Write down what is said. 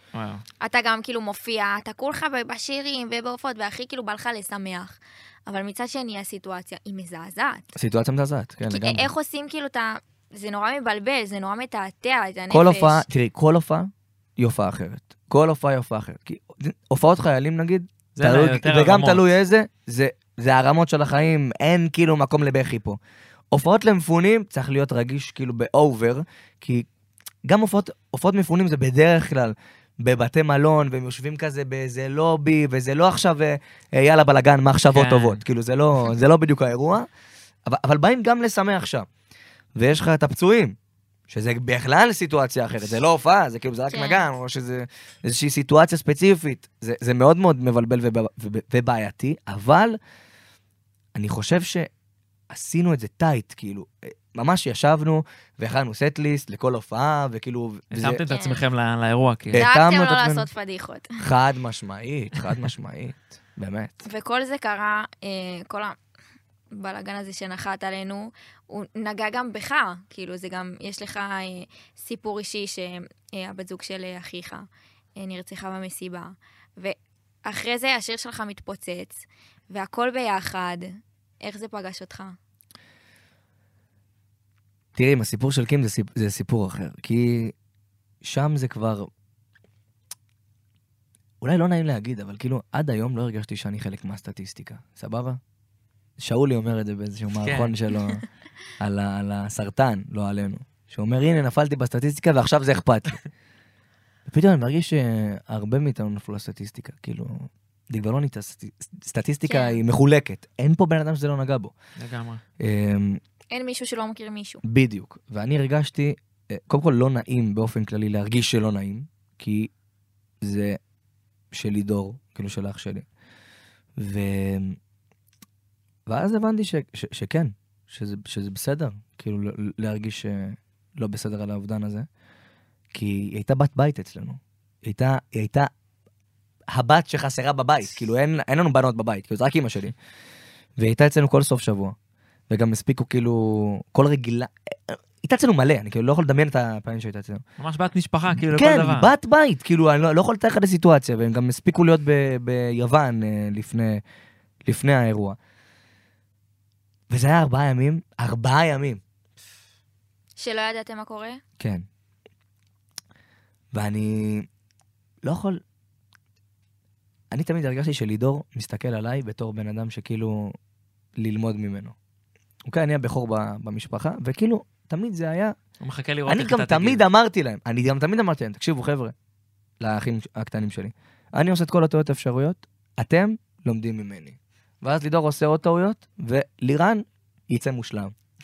וואו. אתה גם כאילו מופיע, אתה כולך ב- בשירים ובעופות, והכי כאילו בא לך לשמח. אבל מצד שני, הסיטואציה היא מזעזעת. סיטואציה מזעזעת, כן, כי לגמרי. איך עושים כאילו את ה... זה נורא מבלבל, זה נורא מתעתע את הנפש. כל הופעה, תראי, כל הופעה היא הופעה אחרת. כל הופעה היא הופעה אחרת. כי הופעות חיילים, נגיד, זה תלוי- יותר זה גם הרמות. תלוי איזה, זה- זה הרמות של החיים, אין כאילו מקום לבכי פה. הופעות למפונים צריך להיות רגיש כאילו באובר, כי גם הופעות, הופעות מפונים זה בדרך כלל בבתי מלון, והם יושבים כזה באיזה לובי, וזה לא עכשיו אה, אה, יאללה בלאגן, מחשבות כן. טובות, כאילו זה לא, זה לא בדיוק האירוע, אבל, אבל באים גם לשמח שם. ויש לך את הפצועים, שזה בכלל סיטואציה אחרת, זה לא הופעה, זה כאילו זה רק כן. נגן, או שזה איזושהי סיטואציה ספציפית. זה, זה מאוד מאוד מבלבל וב, וב, ובעייתי, אבל אני חושב שעשינו את זה טייט, כאילו, אה, ממש ישבנו והכנו סט-ליסט לכל הופעה, וכאילו... וזה- התאמתם את כן. עצמכם לא- לאירוע, כאילו. כן. דאגתם התאמנו לא את עצמנו. לעשות פדיחות. חד משמעית, חד משמעית, באמת. וכל זה קרה, אה, כל הבלאגן הזה שנחת עלינו, הוא נגע גם בך. כאילו, זה גם, יש לך אה, סיפור אישי שהבת זוג של אה, אחיך אה, נרצחה במסיבה. ואחרי זה השיר שלך מתפוצץ, והכל ביחד. איך זה פגש אותך? תראי, עם הסיפור של קים זה, סיפ... זה סיפור אחר, כי שם זה כבר... אולי לא נעים להגיד, אבל כאילו, עד היום לא הרגשתי שאני חלק מהסטטיסטיקה, סבבה? שאולי אומר את זה באיזשהו מערכון שלו על, ה... על הסרטן, לא עלינו. שהוא אומר, הנה, נפלתי בסטטיסטיקה ועכשיו זה אכפת לי. ופתאום אני מרגיש שהרבה מאיתנו נפלו לסטטיסטיקה, כאילו... דגבלוני, סטטיסטיקה כן. היא מחולקת. אין פה בן אדם שזה לא נגע בו. לגמרי. אמ, אין מישהו שלא מכיר מישהו. בדיוק. ואני הרגשתי, אה, קודם כל לא נעים באופן כללי להרגיש שלא נעים, כי זה של לידור, כאילו של אח שלי. ו... ואז הבנתי ש... ש... שכן, שזה... שזה בסדר, כאילו ל- להרגיש אה, לא בסדר על האובדן הזה, כי היא הייתה בת בית אצלנו. היא הייתה, היא הייתה הבת שחסרה בבית, כאילו אין, אין לנו בנות בבית, כאילו זה רק אימא שלי. והיא הייתה אצלנו כל סוף שבוע, וגם הספיקו כאילו, כל רגילה, היא הייתה אצלנו מלא, אני כאילו לא יכול לדמיין את הפעמים שהייתה אצלנו. ממש בת משפחה, כאילו, לכל כן, דבר. היא בת בית, כאילו, אני לא, לא יכול לתאר לך את הסיטואציה, והם גם הספיקו להיות ב, ביוון אה, לפני, לפני האירוע. וזה היה ארבעה ימים, ארבעה ימים. שלא ידעתם מה קורה? כן. ואני לא יכול... אני תמיד הרגשתי שלידור מסתכל עליי בתור בן אדם שכאילו ללמוד ממנו. אוקיי, אני הבכור ב- במשפחה, וכאילו, תמיד זה היה הוא מחכה לראות אני איך גם אתה תגיב. תמיד אמרתי להם, אני גם תמיד אמרתי להם, תקשיבו חבר'ה, לאחים הקטנים שלי, אני עושה את כל הטעויות האפשרויות, אתם לומדים ממני. ואז לידור עושה עוד טעויות, ולירן יצא מושלם.